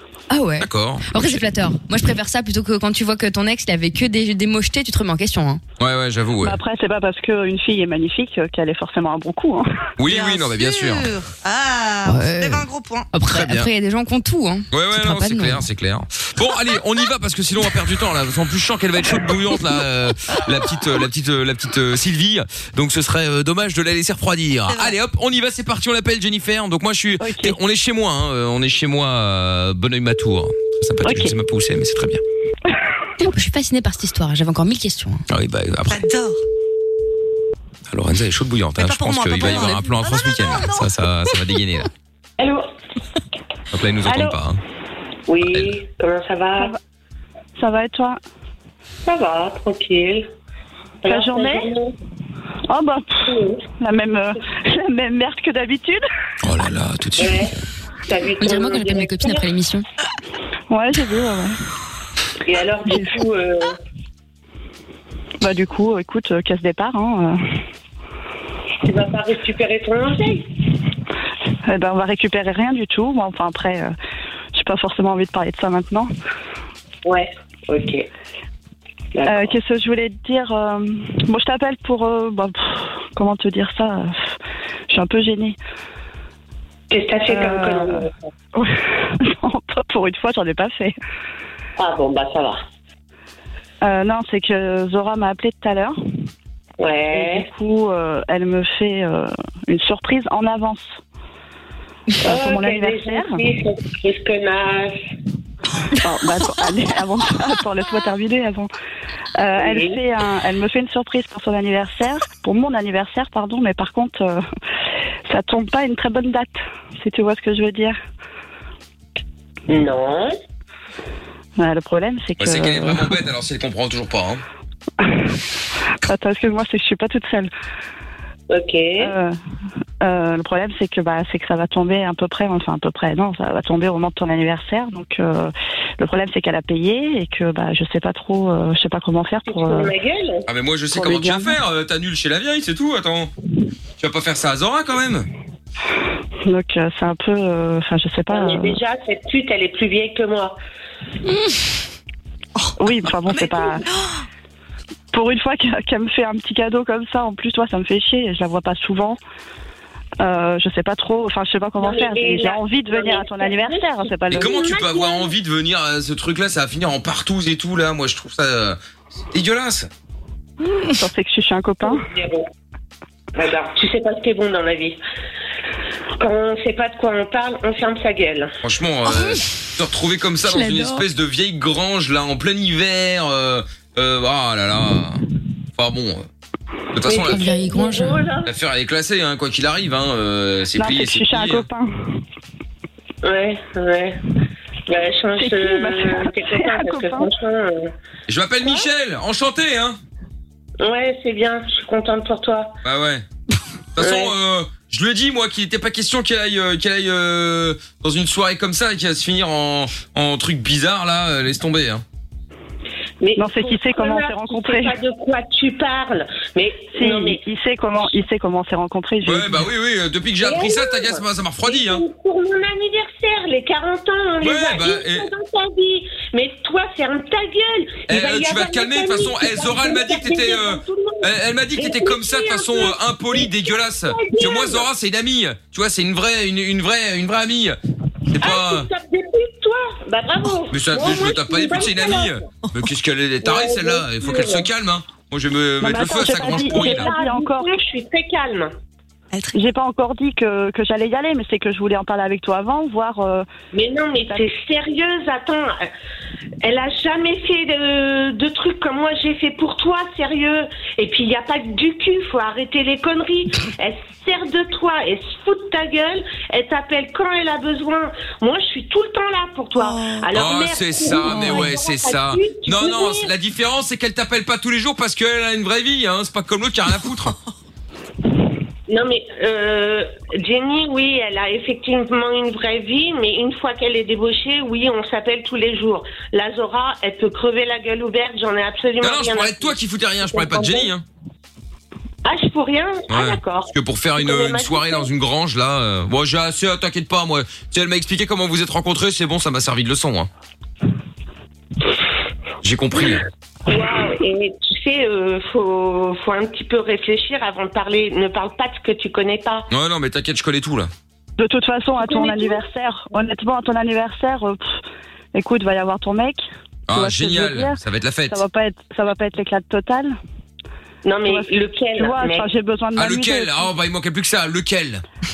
Ah ouais. D'accord. Après, c'est flatteur. Moi, je préfère ça plutôt que quand tu vois que ton ex, il avait que des, des mochetés, tu te remets en question. Hein. Ouais, ouais, j'avoue. ouais. Mais Après, c'est pas parce qu'une fille est magnifique euh, qu'elle est forcément un bon coup. Hein. Bah, Oui, oui, non, mais bien sûr. Ah, Ouais. c'est un gros point. Très Après, bien. après, il y a des gens qui ont tout. Hein. Ouais, ouais, non, c'est clair, c'est clair. Bon, allez, on y va parce que sinon on va perdre du temps là. En plus, je sens qu'elle va être chaude bouillante là, euh, la petite, euh, la petite, euh, la petite euh, Sylvie. Donc, ce serait euh, dommage de la laisser refroidir. Allez, hop, on y va, c'est parti. On l'appelle Jennifer. Donc moi, je suis, on est chez moi, hein, euh, on est chez moi, euh, Bonneuil Matour. Très Sympathique, je sais même pas où c'est, mais c'est très bien. Je suis fascinée par cette histoire. J'avais encore mille questions. hein. Ah oui, bah après. J'adore. Alors, Renza est chaude bouillante. Hein. Je pour pense moi, pas qu'il pour va y moi. avoir un plan à France week-end. là. Ça, ça, ça va dégainer là. Allô Hop là, ils nous entendent Allô pas. hein. Oui, comment ça va Ça va et toi Ça va, tranquille. Ta Alors, journée Oh bah, pff, la, même, euh, la même merde que d'habitude. Oh là là, tout de suite. On dirait moi quand j'appelle mes copines après l'émission. Ouais, j'ai vu, ouais, ouais. Et alors, du coup, euh, Bah, du coup, écoute, euh, casse départ. Hein, Tu vas pas récupérer ton linge euh. Eh ben, on va récupérer rien du tout. Bon, enfin, après, euh, j'ai pas forcément envie de parler de ça maintenant. Ouais, ok. Euh, Qu'est-ce que je voulais te dire euh, Bon, je t'appelle pour. euh, bah, pff, comment te dire ça euh, pff, Je suis un peu gênée. Euh, Qu'est-ce que t'as fait comme connerie Non, pas pour une fois, j'en ai pas fait. Ah bon, bah ça va. Euh, non, c'est que Zora m'a appelé tout à l'heure. Ouais. Et du coup, euh, elle me fait euh, une surprise en avance. Euh, pour mon anniversaire. Qu'est-ce que Oh, Bon, bah, attends, allez, avant ça, attends, laisse-moi terminer avant. Euh, elle, fait un- elle me fait une surprise pour son anniversaire, pour mon anniversaire, pardon, mais par contre, euh, ça tombe pas à une très bonne date, si tu vois ce que je veux dire. Non. Bah, le problème, c'est que. Bah, c'est qu'elle est Euh, vraiment bête, alors si elle comprend toujours pas. Hein. Attends, excuse-moi, c'est que je suis pas toute seule. Euh, Ok. le problème, c'est que bah, c'est que ça va tomber à peu près, enfin à peu près, non, ça va tomber au moment de ton anniversaire. Donc euh, le problème, c'est qu'elle a payé et que bah je sais pas trop, euh, je sais pas comment faire pour. euh, Ah, mais moi je sais Pour comment les tu vas gamins. faire. euh, T'annules chez la vieille, c'est tout. Attends. Tu vas pas faire ça à Zora quand même Donc euh, c'est un peu, euh, enfin je sais pas. Mais Ah. euh, déjà, cette pute, elle est plus vieille que moi. Oui, enfin bon, c'est Oh, pas. Pour une fois qu'elle qu'elle me fait un petit cadeau comme ça, en plus, toi, ça me fait chier. Je la vois pas souvent. Euh, je sais pas trop, enfin, je sais pas comment Non, mais faire. J'ai et j'ai la- envie de non, venir mais à ton la- anniversaire. C'est pas Mais Bah, le. comment tu peux avoir envie de venir à ce truc-là Ça va finir en partout et tout, là. Moi, je trouve ça euh, c'est dégueulasse. Je pensais Mmh. que je suis chez un copain. Zéro. Regarde, tu sais pas ce qui est bon dans la vie. Quand on sait pas de quoi on parle, on ferme sa gueule. Franchement, euh, te retrouver comme ça Ah Je dans une l'adore. espèce de vieille grange, là, en plein hiver. euh, euh, ah là là. Enfin bon. euh, De toute façon, Oui, la- vieille grange. l'affaire, elle est classée, hein, quoi qu'il arrive. Hein, euh, c'est Non, plié, c'est que je c'est suis chez un plié. copain. Ouais, ouais. Bah, change C'est qui, euh, ma sœur tes C'est copains, un parce que copain. franchement. euh, Je m'appelle Michel, enchanté, hein. Ouais, c'est bien, je suis contente pour toi. Bah ouais. De toute façon, euh, je le dis moi qu'il n'était pas question qu'elle aille, euh, qu'elle aille euh, dans une soirée comme ça et qu'elle va se finir en, en truc bizarre là, euh, laisse tomber. Hein. Mais non, c'est qu'il sait comment on Connard, s'est tu rencontrés. sais pas de quoi tu parles. Mais Si, non, mais il sait comment, il sait comment on s'est rencontrés. je- Ouais bah oui oui, euh, depuis que j'ai Mais appris ça, non. ta gueule, ça m'a- ça m'a refroidi hein. pour mon anniversaire, les 40 ans, on les Ouais, a bah, une fois dans ta vie. Mais toi, ferme ta gueule. Eh, bah, Il va euh, y tu vas avoir te calmer, de des toute façon, familles eh, qui vont Zora, elle m'a te dit que t'étais, faire euh, tout le monde. Elle, elle m'a dit que Mais t'étais comme ça de réfléchis façon un peu. euh, impolie, dégueulasse. Que moi Zora c'est une amie, tu vois c'est une vraie, une, une vraie, une vraie amie. C'est pas. Tu tapes des putes, toi Bah bravo Mais ça, Ah, Moi, mais euh, je moi, me tape suis pas des une putes, c'est une bonne amie. salope. Mais qu'est-ce qu'elle est tarée Ouais, celle-là bien Il faut sûr. qu'elle se calme. Hein. Moi je vais Non, me mais mettre le attends, feu à j'ai sa pas grange dit- pourrie j'ai là. pas dit encore. Je suis très calme. J'ai pas encore dit que, que j'allais y aller, mais c'est que je voulais en parler avec toi avant, voir. euh, Mais non, mais t'es sérieuse, attends. euh, Elle a jamais fait de, de trucs comme moi j'ai fait pour toi, sérieux. Et puis il n'y a pas que du cul, faut arrêter les conneries. Elle se sert de toi, elle se fout de ta gueule, elle t'appelle quand elle a besoin. Moi je suis tout le temps là pour toi. Alors oh, merde, c'est ça, non, mais ouais, c'est ça. tu- tu Non, peux non, dire. la différence, c'est qu'elle t'appelle pas tous les jours parce qu'elle a une vraie vie, hein. C'est pas comme l'autre qui a rien à foutre. Non mais euh, Jenny, oui, elle a effectivement une vraie vie, mais une fois qu'elle est débauchée, oui, on s'appelle tous les jours. La Zora, elle peut crever la gueule ouverte, j'en ai absolument Non, non, je rien à parlais de toi qui foutais rien, je parlais pas de Jenny, hein. Ah, je pour rien Ah Ouais. d'accord. Parce que pour faire une, connais une ma soirée dans une grange, là, euh, moi, j'ai assez, ah, t'inquiète pas, moi. Si elle m'a expliqué comment vous êtes rencontrés, c'est bon, ça m'a servi de leçon, hein. J'ai compris. hein. Waouh, et tu sais, euh, faut, faut un petit peu réfléchir avant de parler. Ne parle pas de ce que tu connais pas. Ouais, non, mais t'inquiète, je connais tout, là. De toute façon, à ton anniversaire, honnêtement, à ton anniversaire, euh, pff, écoute, va y avoir ton mec. Tu Ah, vois ce que je veux génial, dire ça va être la fête. Ça va pas être, ça va pas être l'éclat total. Non mais Tu vois ce que- lequel, Tu vois, mec enfin, j'ai besoin de Ah, m'amuser. lequel Ah, bah, il manquait plus que ça, lequel